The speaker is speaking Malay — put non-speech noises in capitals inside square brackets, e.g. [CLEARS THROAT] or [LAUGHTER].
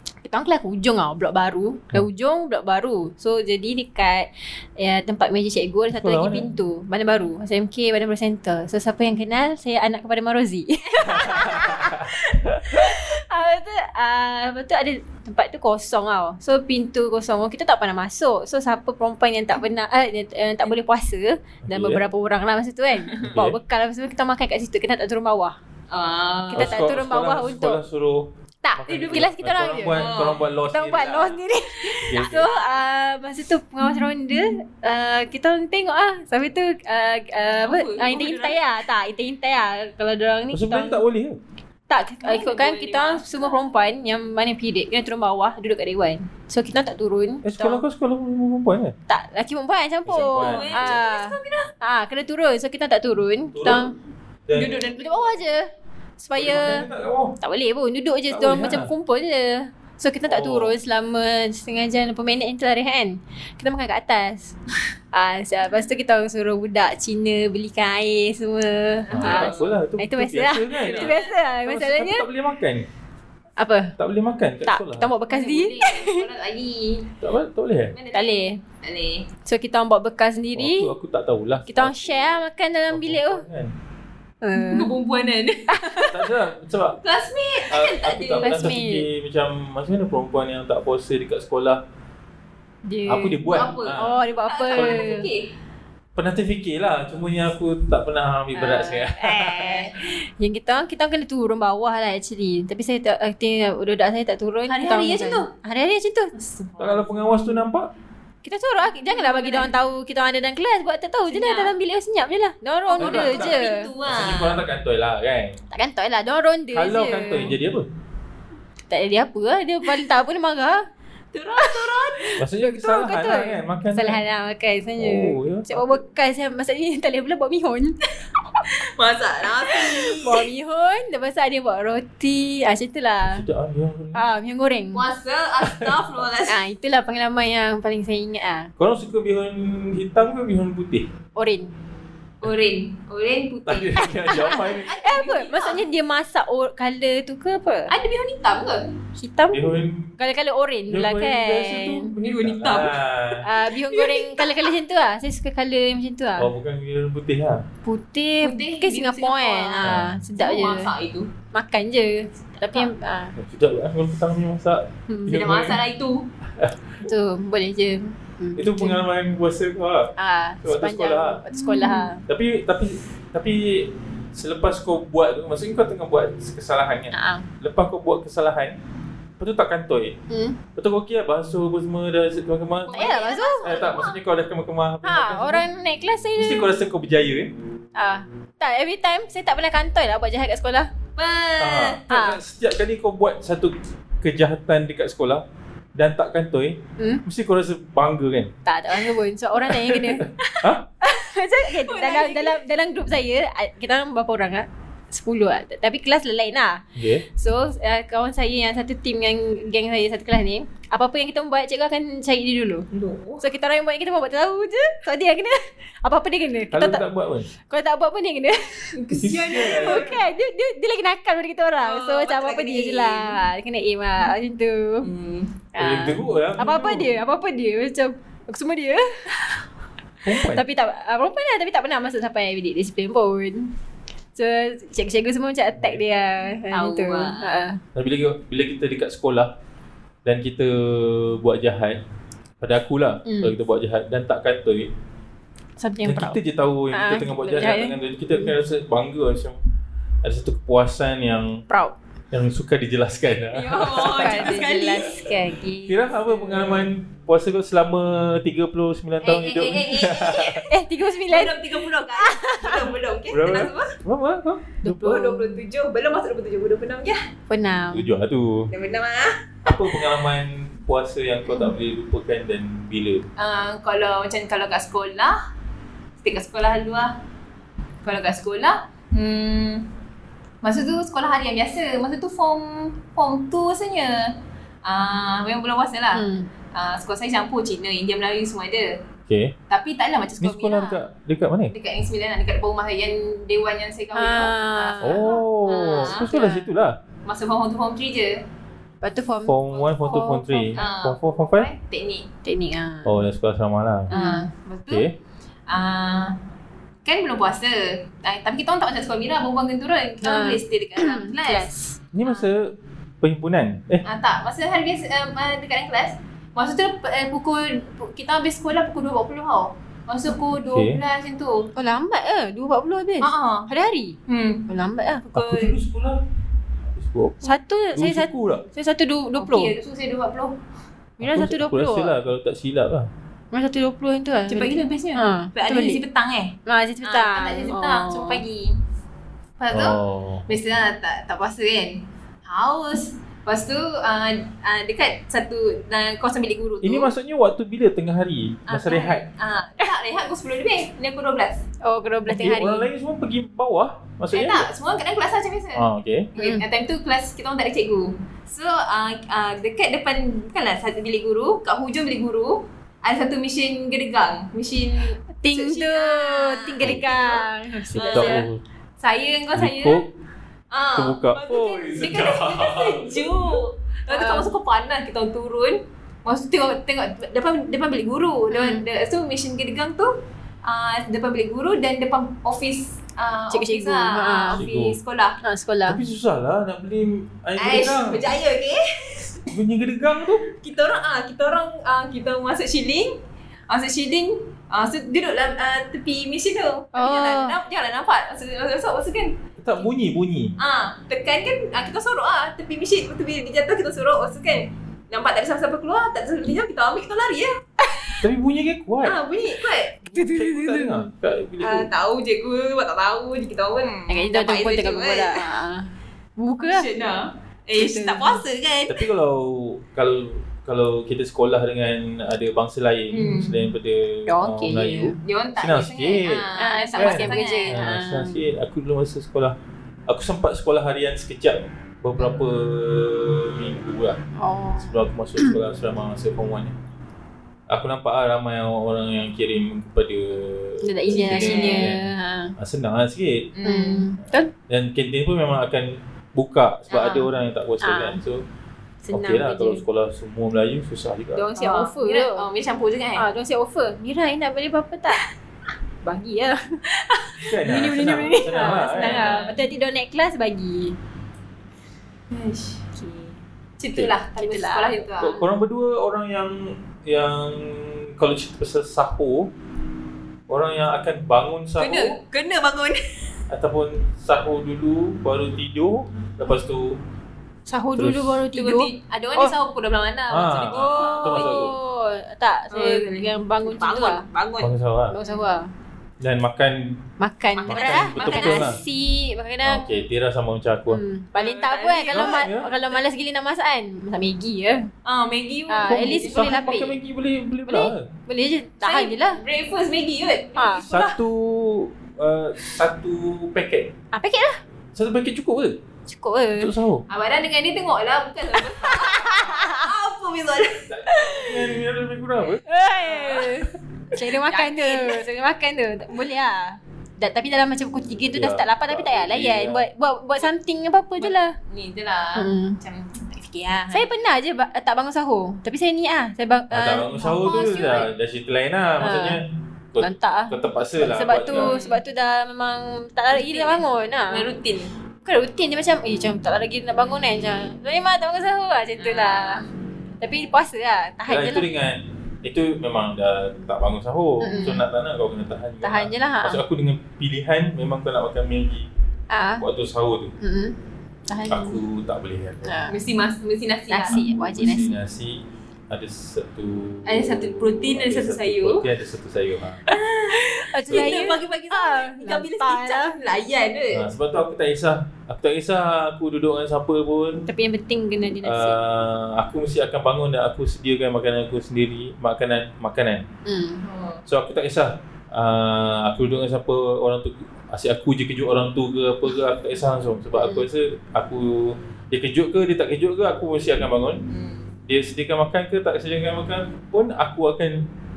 kita orang kelas hujung tau, blok baru. Kelas Hmm. hujung, blok baru. So, jadi dekat ya, tempat meja cikgu, ada satu Sekolah lagi mana? pintu. Bandar Baru. SMK Bandar Baru Center. So, siapa yang kenal, saya anak kepada Marozi. [LAUGHS] Ah, lepas tu, ah, lepas tu ada tempat tu kosong tau. So pintu kosong. Oh, Kita tak pernah masuk. So siapa perempuan yang tak pernah ah, yang, yang tak boleh puasa dan Okey. beberapa orang lah masa tu [LAUGHS] kan. Bawa bekal apa semua kita makan kat situ. Kita tak turun bawah. Ah. Kita tak sekol- turun sekolah- bawah untuk- sekolah suruh Tak. makan dekat- Kelas kita Ah, orang korang je. Buat, Oh. Korang buat law Kita orang buat law lah. [LAUGHS] sendiri. Okay, okay. So uh, masa tu pengawas ronda uh, kita orang tengok ah. Sampai tu uh, uh, apa? Apa? Ah, intai-intai lah. Tak, intai-intai lah. Kalau dorang ni So, kita sebenarnya orang- tak boleh eh? ke? Tak, Mana ikutkan boleh kita orang semua perempuan yang mana period kena turun bawah duduk kat dewan. So kita orang tak turun. Eh, Kita sekolah orang- kau sekolah perempuan eh? ke? Tak, laki perempuan campur. Perempuan. Eh, Ah. Ah, kena turun. So kita tak turun. Kita orang Dan Duduk dan Oh, duduk bawah je. Supaya Makan tak kat bawah. tak boleh pun duduk je Tak tu boleh, macam ha. kumpul je. So kita tak Oh. oh. turun selama setengah jam 20 minit yang terlari kan Kita makan kat [LAUGHS] atas Ah, so, Lepas tu kita orang suruh budak Cina belikan air semua Ah, ah, tak apalah tu. Itu biasa lah kan? Itu biasa lah Tapi- Masalahnya tapi tak boleh makan. Apa? Tak boleh makan kat Tak, sekolah. kita buat bekas sendiri [LAUGHS] Kalau tak Ali. Tak boleh. Tak boleh eh? Mana Tak boleh Tak boleh. So kita orang buat bekas Waktu sendiri aku tak tahulah. Kita orang share lah makan dalam bilik tu Kan? Ah. Perempuan [LAUGHS] kan. Tak ada lah. sebab Classmate. uh, aku tak pernah Classmate. terfikir macam macam mana perempuan yang tak puasa dekat sekolah. Dia Apa dia buat? Apa? Ah. Oh dia buat Eh, apa tak pernah Pernah terfikir lah Cuma yang aku tak pernah ambil Ah, berat sangat [LAUGHS] eh. Yang kita orang- kita orang kena turun bawah lah actually. Tapi saya tak I think budak saya tak turun. Hari-hari Kita orang macam bukan. Hari-hari macam tu. Tak kalau pengawas tu nampak Kita suruh ah, janganlah bagi dia orang tahu kita orang ada dalam kelas buat tak tahu je lah Senyap. dalam bilik senyap je lah. Dia orang ronda tak, tak. je. Pintu lah. Maksudnya korang tak kantoi lah kan Tak kantoi lah, dia orang ronda je. Kalau kantoi jadi apa? Tak ada dia apa lah, dia paling tak apa dia marah. Turun. Maksudnya kesalahan kantoi. lah kan Makan Salah lah makan sebenarnya. Oh, ya. Cik buat bekas yang masa ni [LAUGHS] tak boleh pula buat mihun. Masak nasi. buat mihun, lepas tu ada buat roti. Ah, macam tu lah. Sedap lah dia Ah, mihun goreng. Puasa. Astagfirullahaladzim. Ah, itulah pengalaman yang paling saya ingat ah. Korang suka bihun hitam ke bihun [LAUGHS] putih? Oren. Oren. Oren putih. Tak ada jawapan ni Eh apa? Maksudnya dia masak or- colour tu ke apa? Ada bihun hitam ke? Hitam? Bihun Colour-colour oren tu bihun lah biasa tu kan. Bihun hitam lah. Ah, bihun goreng colour-colour macam tu lah. Saya suka colour yang macam tu lah. Oh bukan bihun putih lah Putih, Putih, putih biru kan Singapura Singapore. lah. kan. Ah, sedap Semua je. Masak itu. Makan je. Tapi yang ah, Sedap lah kalau petang ni masak Hmm. Bihun Bila goreng. masak lah itu. tu boleh je. Hmm, Itu tu. pengalaman puasa kau lah Ah, waktu sepanjang sekolah. waktu sekolah. ah. Tapi tapi tapi selepas kau buat tu maksudnya kau tengah buat kesalahan Hmm. kan. Ah. Lepas kau buat kesalahan Lepas tu tak kantoi Hmm. Lepas tu kau kira basuh apa semua dah kemar-kemar Tak payah lah basuh. Eh tak maksudnya kau dah kemar-kemar habis makan Ha, semua. orang naik kelas saya. Mesti kau rasa kau berjaya eh Ah. Tak, every time saya tak pernah kantoi lah buat jahat kat sekolah. ha. Ah. Setiap kali kau buat satu kejahatan dekat sekolah Dan tak kantoi Hmm. Mesti kau rasa bangga kan Tak, tak bangga pun. Sebab orang lain [LAUGHS] yang kena. Ha? [LAUGHS] Macam okay, dalam, dalam, dalam grup saya, ah, kita orang berapa orang lah? Sepuluh lah. Ta- Tapi kelas lain lah. Yeah So, uh, kawan saya yang satu team dengan geng saya satu kelas ni, apa-apa yang kita buat, cikgu akan cari dia dulu. So, kita orang yang buat, kita buat tak tahu je. So, dia yang kena. [LAUGHS] Apa-apa dia kena. Kita Kalau tak, tak, tak buat pun kalau tak buat pun dia [LAUGHS] kena. Kesian Bukan, dia, dia, dia lagi nakal daripada kita orang. Oh, so, macam patutlah apa-apa kena dia je aim. lah. Dia kena aim lah. Macam tu. Hmm. Boleh Ah. tegur lah Apa-apa dia, apa-apa dia. Macam, aku semua dia. Perempuan Tapi tak uh, Perempuan lah Tapi tak pernah masuk sampai bidik disiplin pun So cikgu-cikgu semua macam attack dia Macam Tahu tu lah. uh, Dan bila bila kita dekat sekolah dan kita buat jahat pada akulah Hmm. kalau kita buat jahat dan tak kantoi Something dan yang proud kita je tahu yang kita Ah, tengah buat kita jahat, jahat, tak kantoi kita akan rasa bangga macam ada satu kepuasan yang Proud yang suka dijelaskan lah. Ya [LAUGHS] Allah. Kan Cepat dia sekali. jelaskan okay. Kira apa pengalaman puasa kau selama 39 tahun Eh, eh, hidup? eh, eh, eh, [LAUGHS] eh. Eh 39 Belum 30 [LAUGHS] kan? Belum, belum. Okay, Berapa? tenang semua. Berapa kau? 20 20, 27. Belum masuk 27. 26 je. Pernah Tujuh lah tu. 26 lah. Apa pengalaman puasa yang kau tak boleh lupakan dan bila? Uh, kalau macam kalau kat sekolah, stay kat sekolah dulu lah. Kalau kat sekolah, hmm, masa tu sekolah harian biasa. Masa tu form form 2 rasanya. Ah, uh, memang bulan puasa lah. Hmm. hmm. Uh, sekolah saya campur Cina, India, Melayu semua ada. Okay. Tapi taklah macam Ni sekolah sekolah Mira. dekat dekat mana? Dekat yang sembilan lah, dekat depan rumah saya yang dewan yang saya kahwin. Ah. tu. Ah, Oh, kau sekolah ah. situ lah. Masa form 1 form 3 je. Lepas tu form Form 1, form 2, form 3 Ah. Form 4, form Right? Teknik. teknik ah. five? Oh, dah sekolah sama lah Ah, lepas tu, Okay ah, kan belum puasa. Ah, tapi kita orang tak macam sekolah Mira, buang kena turun. Kita orang Ah. boleh stay dekat [CLEARS THROAT] dalam kelas. Ni masa perhimpunan Eh, Ah, tak, masa hari biasa um, ah, dekat dalam kelas. Masa tu uh, pukul, pu- kita habis sekolah pukul 2.40 tau. Masa pukul 12 Okay. macam tu. Oh lambat eh 2.40 habis Ah, ah. Hari-hari Hmm. Oh lambat lah aku dulu sekolah Sekolah Satu Dulu Saya satu suku lah Saya satu du- dua Okay, puluh so saya 2.40. Mira Aku- satu dua Aku rasa puluh lah kalau tak silap lah Mira satu dua puluh tu lah Cepat gila bestnya. Ha, Sebab Ah. ada betul. sesi petang eh. Ah, Saya Ah, petang Tak ada sesi petang, Oh. cuma pagi. Lepas tu, Oh Biasalah tak, tak puasa kan Haus Lepas tu uh, uh, dekat satu uh, kawasan bilik guru tu Ini maksudnya waktu bila tengah hari? Ah, Masa kan? rehat? Ah, tak rehat aku 10 lebih. Ni aku 12. Oh, kena 12 Okay, tengah hari. Orang lain semua pergi bawah Eh maksudnya? tak, semua kadang kelas lah macam biasa. Ah, okay. Okay, Mm. mm. time tu kelas kita orang tak ada cikgu. So uh, uh, dekat depan bukanlah satu bilik guru, kat hujung bilik guru ada satu mesin gedegang, mesin Ting Sushi, tu, ah. ting gedegang. Sedap. Ah, saya dengan kau saya. Lekuk Ah, terbuka. lepas tu kan, dia kata dia kata sejuk. Lepas tu kat masuk kau panas kita orang turun. Lepas tu tengok tengok depan depan bilik guru. Depan Hmm. de, so mesin gedegang tu uh, depan bilik guru dan depan office uh, Cikgu-cikgu. Office, lah, Ha. office Ah. Cikgu. sekolah. Ha, sekolah. Tapi susah lah nak beli air Aish, gedegang. berjaya okay? Bunyi gedegang tu. kita orang ah kita orang ah kita masuk shilling masuk shilling ah so duduklah ah, tepi mesin tu oh. Oh. janganlah namp- janganlah nampak masuk masuk masuk, masuk kan Tak bunyi bunyi. ah tekan kan ah, kita sorok ah tepi mesin tu bila dia jatuh kita sorok masuk kan nampak tak ada siapa-siapa keluar tak ada siapa keluar kita ambil kita lari ya Tapi bunyi dia kuat. ah bunyi kuat Cikgu tak dengar. Kat bilik ah tu. tahu je aku buat tak tahu je kita orang Agaknya dia Nampak tengok pun je tengah tu, berbual kan. lah. Ha. Buka lah. Action lah eh Betul. tak puasa kan Tapi kalau kalau kalau kita sekolah dengan ada bangsa Hmm. lain selain daripada uh, Ya, Okey. Melayu. dia orang tak Senang ada sikit. sangat. ah Ah, tak senang makan sikit sangat bekerja. Ha, Ah. senang sikit. Aku dulu masa sekolah Aku sempat sekolah harian sekejap Beberapa minggu lah Oh. Sebelum aku masuk sekolah asrama masa form 1 ni Aku nampak lah ramai orang yang kirim kepada Dia nak izin lah sini. Ha. Ah, Senang lah sikit Hmm. Hmm. lah Betul? Dan kantin pun memang akan buka Sebab Ah. ada orang yang tak puasa Ah. kan So Senang okey lah kerja. Kalau sekolah semua Melayu susah juga Dia orang siap Ah, offer Mira- tu. Oh, Mira campur je kan? Ah, dia siap offer. Mira, you nak beli apa-apa tak? [LAUGHS] Bagi lah. Kan lah, Beli, beli, senang, beli. senang lah Ah, Senang kan? lah. Lepas tu nanti dia naik kelas bagi. Eish. Okay. Macam tu lah. Macam Macam tu tu lah. Sekolah itu lah. Kor- Korang berdua orang yang yang kalau cerita pasal sahur orang yang akan bangun sahur Kena, kena bangun. ataupun sahur dulu baru tidur lepas tu Sahur Terus. dulu baru Tiba tidur. ada orang Oh. ni sahur pukul 12 malam. Ah. Macam tu. Tu masuk aku. Oh, tak. Saya Oh, yang bangun situ Bangun, lah. bangun. bangun sahur lah. Bangun sahur lah. dan makan Makan. Makan berat lah. betul-betul Makan lah. nasi. Makan ah, kadang. okey Tira sama macam aku hmm. Hmm. Paling tak apa kan kalau ma- Ya. kalau malas gila nak masak kan masak Maggi je. Ah, Maggi pun. Ah, at least boleh lapik. pakai Maggi boleh boleh lah. Boleh. boleh Boleh je Saya tahan je lah. Breakfast Maggi kot. Ha. satu uh, satu paket Ah paket lah. satu paket cukup ke Cukup je. untuk sahur Abang Dan dengan dia tengok lah. Bukan [LAUGHS] lah. Apa beza dia? Hmm. ni ada lebih kurang Eh, apa [LAUGHS] Hei. Saya makan tu. Saya makan tu. Tak boleh lah. Da, tapi dalam macam pukul 3 tu dah Ya, start lapar tapi tak payah tak layan. boleh lah. Buat buat buat something apa-apa je lah. Ni je lah. Hmm. Macam tak fikir lah. Saya pernah je ba- tak bangun sahur. Tapi saya ni ah, saya bang, ah, tak bangun sahur tu siul. dah dah cerita lain lah Ah. maksudnya kau, Lantak ah. kau terpaksa lah Sebab buat tu lah. sebab tu dah memang tak larat gila nak bangun ah. Dengan rutin. Bukan rutin dia macam Eh macam tak larat gila nak bangun kan Macam Memang tak bangun sahur lah Macam tu lah Tapi puasa lah Tahan je Dan Hmm. itu lah dengan itu memang dah tak bangun sahur. Mm-mm. So nak tak nak kau kena tahan juga. Tahan je lah ha. Maksud aku dengan pilihan memang kau nak makan Maggi Ah. waktu sahur tu. Mm-mm. Tahan je Aku tak boleh aku. Ah. Mesti mas, mesti nasi, Nasi lah. Wajib [LAUGHS] nasi Mesti nasi. Ada satu Ada satu protein, ada satu sayur. Protein, ada satu sayur. Ha. Macam Kita saya pagi-pagi Ah, sahur. Tinggal bila lapar sekejap. Layan je. ha. Sebab tu aku tak kisah. Aku tak kisah aku duduk dengan siapa pun. Tapi yang penting kena dia nasi Uh, aku mesti akan bangun dan aku sediakan makanan aku sendiri makanan makanan mm. Oh. So aku tak kisah uh, Aku duduk dengan siapa Orang tu Asyik aku je kejut orang tu ke apa ke Aku tak kisah langsung Sebab aku rasa Aku Dia kejut ke Dia tak kejut ke Aku mesti akan bangun Hmm. Dia sediakan makan ke Tak sediakan makan pun Aku akan